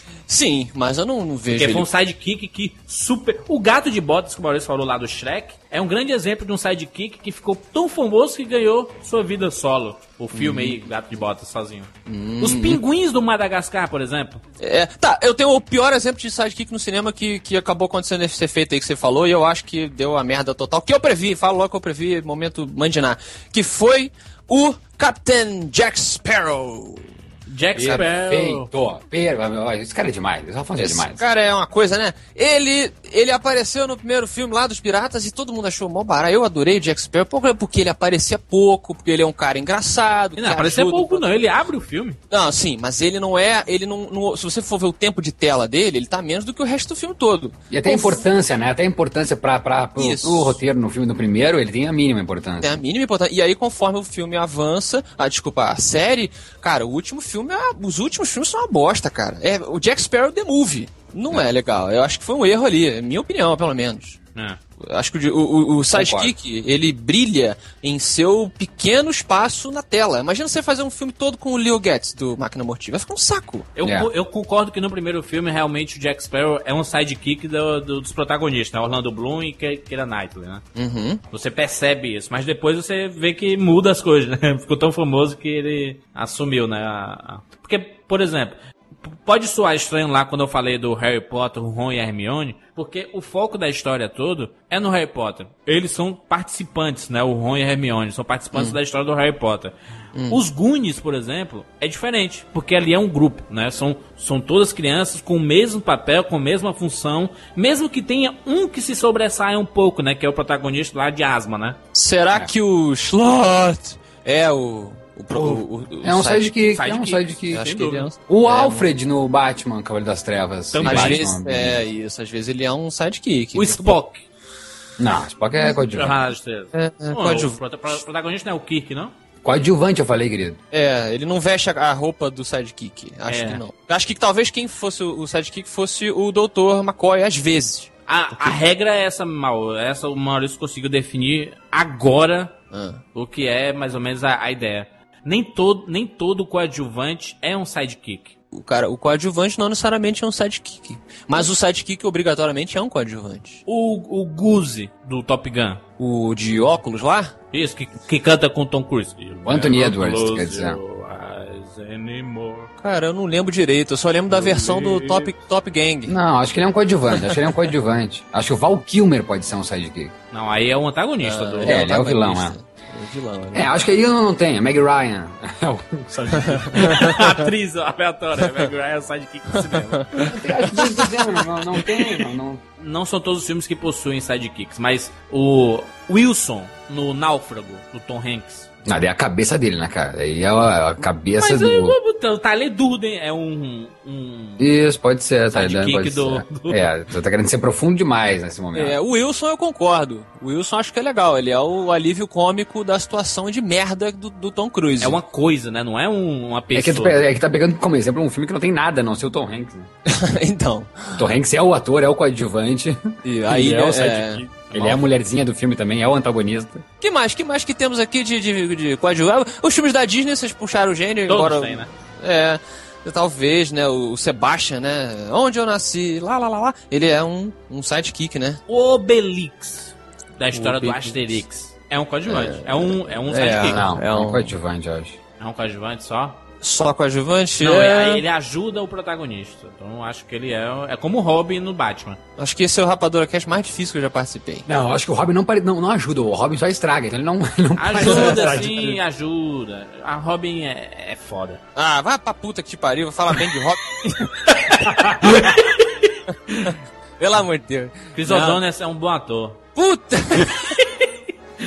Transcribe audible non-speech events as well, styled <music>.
Sim, mas eu não, não vejo. Porque Ele... foi um sidekick que super. O gato de botas que o Maurício falou lá do Shrek é um grande exemplo de um sidekick que ficou tão famoso que ganhou sua vida solo. O filme aí, Gato de Botas, sozinho. Uhum. Os pinguins do Madagascar, por exemplo. É, tá, eu tenho o pior exemplo de sidekick no cinema que, que acabou acontecendo esse efeito aí que você falou, e eu acho que deu a merda total. Que eu previ, falo logo que eu previ, momento mandinar. Que foi o Captain Jack Sparrow. Jack Sparrow. Perfeito. Per... ó, Esse cara é demais, esse Alfonso é Esse demais. cara é uma coisa, né? Ele, ele apareceu no primeiro filme lá dos Piratas e todo mundo achou mó barato. Eu adorei o Jack Sparrow porque- porque ele aparecia pouco, porque ele é um cara engraçado. Não, que apareceu ajuda o pouco não, ele abre o filme. Não, sim, mas ele não é. Ele não, não- Se você for ver o tempo de tela dele, ele tá menos do que o resto do filme todo. E até a importância, né? Até a importância pra, pra, pro, Isso. pro roteiro no filme do primeiro, ele tem a mínima Tem importância. a mínima importância. E aí, conforme o filme avança, ah, desculpa, a série, cara, o último filme, é uma- os últimos filmes são uma bosta, cara. É o Jack Sparrow The Movie. Não é legal. Eu acho que foi um erro ali, é minha opinião, pelo menos. É. Acho que o, o, o sidekick, ele brilha em seu pequeno espaço na tela. Imagina você fazer um filme todo com o Leo Getz do Máquina Mortiva. Vai ficar um saco. Eu, É. co- eu concordo que no primeiro filme, realmente, o Jack Sparrow é um sidekick do- do- dos protagonistas, né? Orlando Bloom e Ke- Keira Knightley, né? Você percebe isso, mas depois você vê que muda as coisas, <laughs> né? Ficou tão famoso que ele assumiu, né? a- a- Porque, por exemplo, p- pode soar estranho lá quando eu falei do Harry Potter, o Ron e a Hermione, porque o foco da história todo é no Harry Potter. Eles são participantes, né? O Ron e a Hermione são participantes da história do Harry Potter. Os Goonies, por exemplo, é diferente, porque ali é um grupo, né? São, são todas crianças com o mesmo papel, com a mesma função, mesmo que tenha um que se sobressaia um pouco, né? Que é o protagonista lá de asma, né? Será que o Slot é o. o, pro- o- o- É um o side- sidekick, é um sidekick. sidekick. Eu acho sem que ele é um- dúvida. O Alfred no Batman, Cavaleiro das Trevas. Também. E Às Batman, vezes, Batman. é isso, às vezes ele é um sidekick. O Spock. Não, Spock é coadjuvante. Ah, estrela. É, é, Não, coadju- o prota- pro- protagonista não é o Kirk, não? Coadjuvante, eu falei, querido. É, ele não veste a, a roupa do sidekick. Acho É. que não. Acho que talvez quem fosse o o sidekick fosse o Dr. McCoy, às vezes. A, a regra é essa, Mal. Essa o Maurício conseguiu definir agora Ah. o que é mais ou menos a, a ideia. Nem todo, nem todo coadjuvante é um sidekick. O cara, o coadjuvante não necessariamente é um sidekick. Mas o sidekick obrigatoriamente é um coadjuvante. O, o Guzi do Top Gun. O de óculos lá? Isso, que, que canta com Tom Cruise. O Anthony Edwards, quer dizer. Your eyes anymore. Cara, eu não lembro direito. Eu só lembro da versão do Top, Top Gang. Não, acho que ele é um coadjuvante. acho que ele é um coadjuvante. Acho que o Val Kilmer pode ser um sidekick. Não, aí é o antagonista do. É, ele é o vilão, antagonista. É o vilão, né? É, acho que aí eu não tenho. Meg Ryan. <laughs> atriz aleatória, Meg Ryan é o sidekick do cinema. <laughs> acho que isso mesmo, não, não tem. Não, não. Não são todos os filmes que possuem sidekicks, mas o Wilson no Náufrago, do Tom Hanks, Ah, daí é a cabeça dele, né, cara? Aí é a a cabeça Mas do. eu vou botar, tá ali Durden é um, um Isso, pode ser, tá? Sidekick né, Pode do- ser. do- É, tu tá querendo ser profundo demais nesse momento. É, o Wilson eu concordo. O Wilson acho que é legal. Ele é o alívio cômico da situação de merda do, do Tom Cruise. é uma coisa, né? Não é um- uma É que, tu, pessoa. pe- é que tá pegando como exemplo um filme que não tem nada, a não ser o Tom Hanks. Né? <laughs> então. O Tom Hanks é o ator, é o coadjuvante. E aí, ele é, né, o é, sidekick. Ele é a mulherzinha do filme também, é o antagonista. Que mais? Que mais que temos aqui de, de, de coadjuvante? Os filmes da Disney, vocês puxaram o gênio. Todos embora- têm, né? É. Talvez, né? O Sebastian, né? Onde eu nasci, lá, lá, lá, lá. Ele é um, um sidekick, né? O Obelix da história Obelix. do Asterix. É um coadjuvante. É, um, é um É, sidekick. Não, é É um um- coadjuvante, eu acho. É um coadjuvante só? Só coadjuvante. Não, é... ele, ele ajuda o protagonista. Então acho que ele é. É como o Robin no Batman. Acho que esse é o Rapadura Cast mais difícil que eu já participei. Não, eu acho que o Robin não, pare... não, não ajuda, o Robin só estraga, então ele não, <laughs> ele não é Ajuda, né? sim, ajuda. A Robin é, é foda. Ah, vai pra puta que te pariu, vou falar bem de <laughs> rock. Pelo amor de Deus. Chris Não. O'Donnell é um bom ator. Puta!